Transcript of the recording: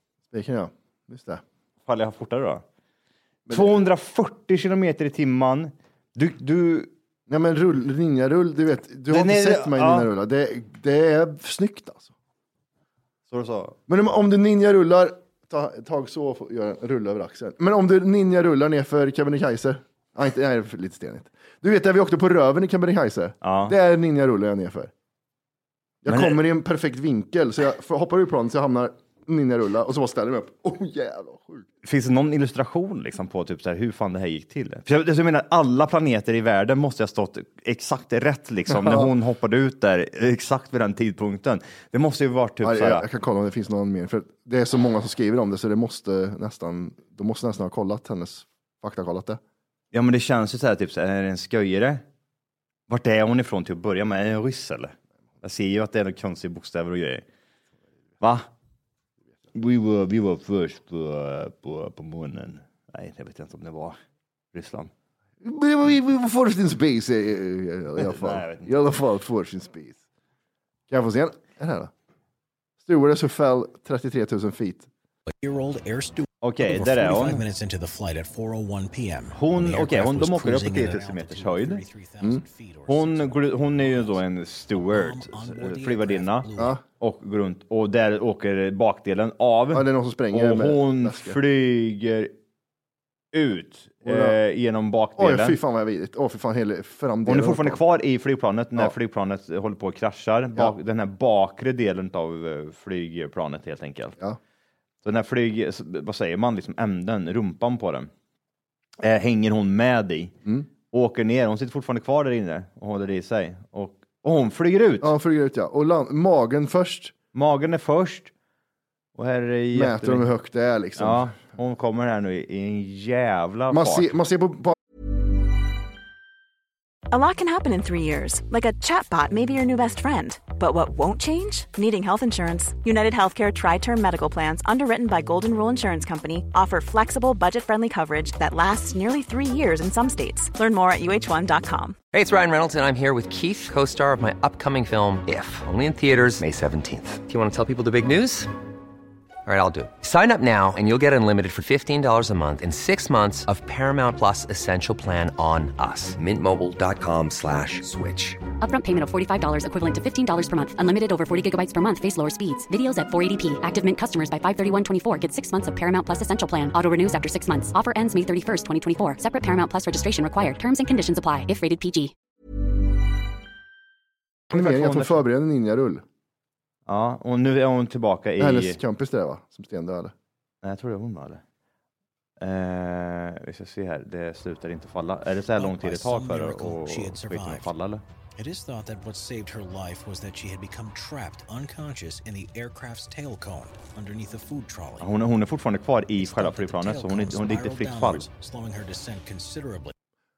Det kan jag. Just det. faller jag fortare då? 240 kilometer i timmen. Du, du, Nej men rull, ninjarull, du vet, du har Den inte är- sett mig ja. ninjarulla. Det, det är snyggt alltså. så du sa? Men om, om du ninjarullar, ta, tag så och få- gör en rulla över axeln. Men om du ninjarullar ner för Kebnekaise. Nej, inte, nej, det är för- lite stenigt. Du vet där vi åkte på röven i Kebnekaise. Ja. Det är ninjarullar jag ner för. Jag Men- kommer i en perfekt vinkel, så jag f- hoppar ur planet så jag hamnar ninjarulla och så bara ställer jag mig upp. Oh jävlar, sjukt. Finns det någon illustration liksom på typ så här, hur fan det här gick till? För jag, jag menar, alla planeter i världen måste ha stått exakt rätt liksom, när hon hoppade ut där, exakt vid den tidpunkten. Det måste ju varit typ Ja, så jag, här, jag kan kolla om det finns någon mer, för det är så många som skriver om det så det måste nästan, de måste nästan ha kollat hennes, faktakollat det. ja men det känns ju så här, typ så här, är det en sköjare? Vart är hon ifrån till att börja med? Är det en ryss eller? Jag ser ju att det är några konstiga bokstäver och grejer. Va? Vi var, vi var först på, på, på månen. Nej, jag vet inte om det var Ryssland. Vi, vi, vi var först in space i, i, i, alla Nej, jag fall. vet inte. I alla fall först in space. Kan jag få se en? en här då? Stewardess who fell 33 000 feet. year old air steward. Okej, Okej, där är hon. minutes into the flight at 4.01 p.m. Hon- okej, hon- de åker upp på 3000 meters höjd. Mm. Hon, går- hon är ju då en steward, eh, flygvärdinna, och går runt och där åker bakdelen av. Ja, det är någon som spränger och med hon väska. flyger ut eh, genom Oj, bakdelen. fy fan vad vidrigt. Åh, fy fan, hela framdelen. Hon är fortfarande uppåt. kvar i flygplanet när Ja. flygplanet håller på att kraschar. Bak, Den här bakre delen av eh, flygplanet helt enkelt. Ja. Så den här flyg, vad säger man, liksom änden, rumpan på den, eh, hänger hon med i. Mm. Åker ner, hon sitter fortfarande kvar där inne och håller i sig. Och, och hon flyger ut. Ja, hon flyger ut ja. Och land, magen först. Magen är först. Och här är det Mäter de hur jättelänge. högt det är liksom. Ja, hon kommer här nu i i en jävla Man fart. ser, man ser på, på A lot can happen in three years, like a chatbot may be your new best friend. But what won't change? Needing health insurance. United Healthcare Tri Term Medical Plans, underwritten by Golden Rule Insurance Company, offer flexible, budget friendly coverage that lasts nearly three years in some states. Learn more at uh1.com. Hey, it's Ryan Reynolds, and I'm here with Keith, co star of my upcoming film, If, only in theaters, May 17th. Do you want to tell people the big news? All right, I'll do it. Sign up now and you'll get unlimited for $15 a month in six months of Paramount Plus Essential Plan on us. Mintmobile.com slash switch. Upfront payment of $45 equivalent to $15 per month. Unlimited over 40 gigabytes per month. Face lower speeds. Videos at 480p. Active Mint customers by 531.24 get six months of Paramount Plus Essential Plan. Auto renews after six months. Offer ends May 31st, 2024. Separate Paramount Plus registration required. Terms and conditions apply if rated PG. animeringen att 200. hon förbereder en ninjarull. Ja, och nu är hon tillbaka i... Hennes kompis där va, som stendöd. Nej, jag tror det är hon va, eller? Eh, vi ska se här, det slutar inte falla. Är det så här lång tid det tar för att och skiten att falla eller? It is thought that what saved her life was that she had become trapped unconscious in the aircraft's tail cone underneath a food trolley. Hon, hon är fortfarande kvar i It's thought själva that the flygplanet tail så hon cone är, hon är inte spiraled fritt fall. downwards, Slowing her descent considerably.